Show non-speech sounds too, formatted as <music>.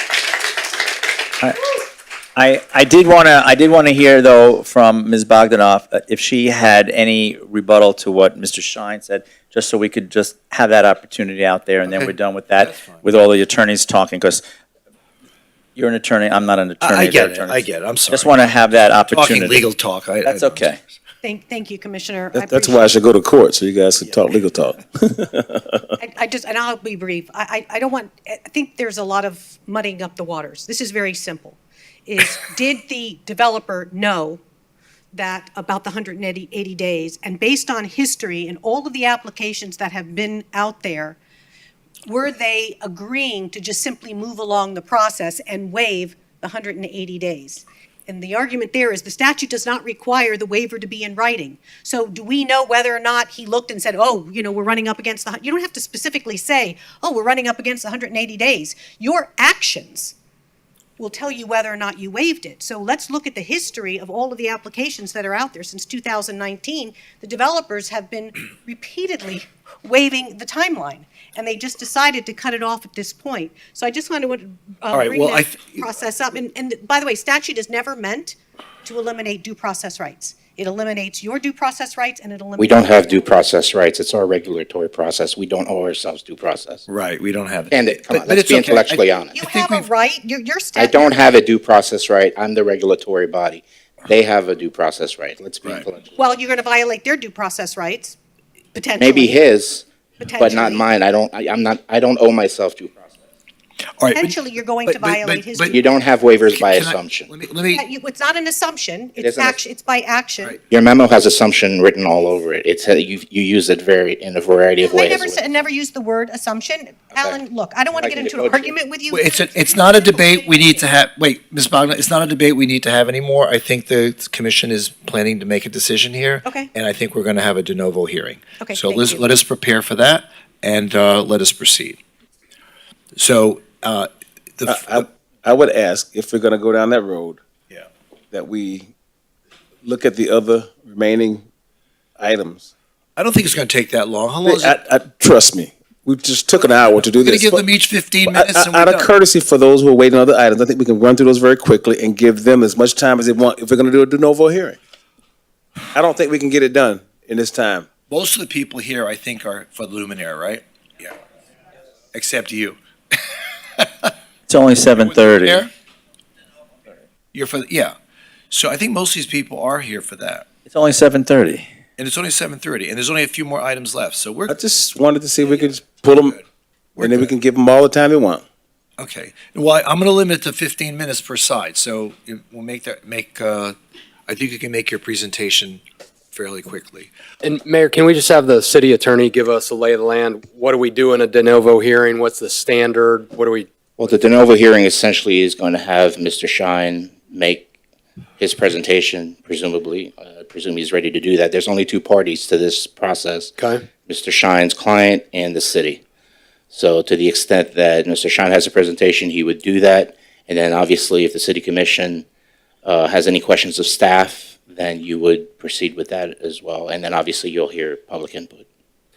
I- I, I did want to, I did want to hear though from Ms. Bogdanoff, uh, if she had any rebuttal to what Mr. Shine said, just so we could just have that opportunity out there and then Okay. we're done with that, That's fine. with all the attorneys talking, because you're an attorney, I'm not an attorney. I, I they're get it, I attorneys. get it, I'm sorry. Just want to have that Talking opportunity. legal talk, I. I- That's okay. Thank, thank you, Commissioner. I That- That's why I should go to court, so you guys can talk legal talk. appreciate- I I just, and I'll be brief. I, I, I don't want, I think there's a lot of muddying up the waters. This is very simple. <laughs> Is, did the developer know that, about the 180 days? And based on history and all of the applications that have been out there, were they agreeing to just simply move along the process and waive the 180 days? And the argument there is the statute does not require the waiver to be in writing. So do we know whether or not he looked and said, oh, you know, we're running up against the, hun-" you don't have to specifically say, oh, we're running up against the 180 days. Your actions will tell you whether or not you waived it. So let's look at the history of all of the applications that are out there since 2019. The developers have been <clears throat> repeatedly waiving the timeline, and they just decided to cut it off at this point. So I just wanted to All uh, right, bring well, I that th- process up. And, and by the way, statute is never meant to eliminate due process rights. It eliminates your due process rights, and it eliminates. We don't have due process rights. It's our regulatory process. We don't owe ourselves due process. Right, we don't have it. And it, But- come but on, let's it's be okay. intellectually I- honest. You I think have a we've- right, your, your I statute. don't have a due process right. I'm the regulatory body. They have a due process right. Let's be Right. intellectual. Well, you're going to violate their due process rights, potentially. Maybe his, but not Potentially. mine. I don't, I, I'm not, I don't owe myself due process. all right, but- Potentially, you're going but- to but- violate his but- due You don't have waivers by Can I- Let assumption. me, let me. Yeah, you- It's not an assumption, it's isn't a- action, it's by action. Right. Your memo has assumption written all over it. It's, you, you use it very, in a variety of I ways. never said, never used the word assumption. Alan, look, I don't want I to get can into devote an you. argument with you. Well, It's, a- it's not a debate we need to have, wait, Ms. Bogdan, it's not a debate we need to have anymore. I think the commission is planning to make a decision here. Okay. And I think we're going to have a de novo hearing. Okay, So thank let's, you. let us prepare for that and uh, let us proceed. So uh, the, I, f- I would ask if we're gonna go down that road. Yeah. That we look at the other remaining items. I don't think it's going to take that long. How long is I, it? I, trust me, we just took an hour to do We're going this. to give but- them each 15 but minutes and I- we're Out of done. courtesy for those who are waiting on other items, I think we can run through those very quickly and give them as much time as they want if we're gonna do a de novo hearing. I don't think we can get it done in this time. Most of the people here, I think, are for Luminaire, right? Yeah. Except you. It's only seven thirty. Luminaire? You're for, yeah. So I think most of these people are here for that. It's only seven thirty. And it's only seven thirty, and there's only a few more items left, so we're, I just wanted to see if we could just pull them, we're and then we good. can give them all the time they want. Okay, well, I'm gonna limit it to fifteen minutes per side, so it- we'll make that, make, uh, I think you can make your presentation fairly quickly. And Mayor, can we just have the city attorney give us a lay of the land? What do we do in a de novo hearing? What's the standard? What do we, Well, the de novo hearing essentially is going to have Mr. Shine make his presentation, presumably. I presume he's ready to do that. There's only two parties to this process. Okay. Mr. Shine's client and the city. So to the extent that Mr. Shine has a presentation, he would do that. And then obviously, if the city commission uh, has any questions of staff, then you would proceed with that as well. And then obviously, you'll hear public input.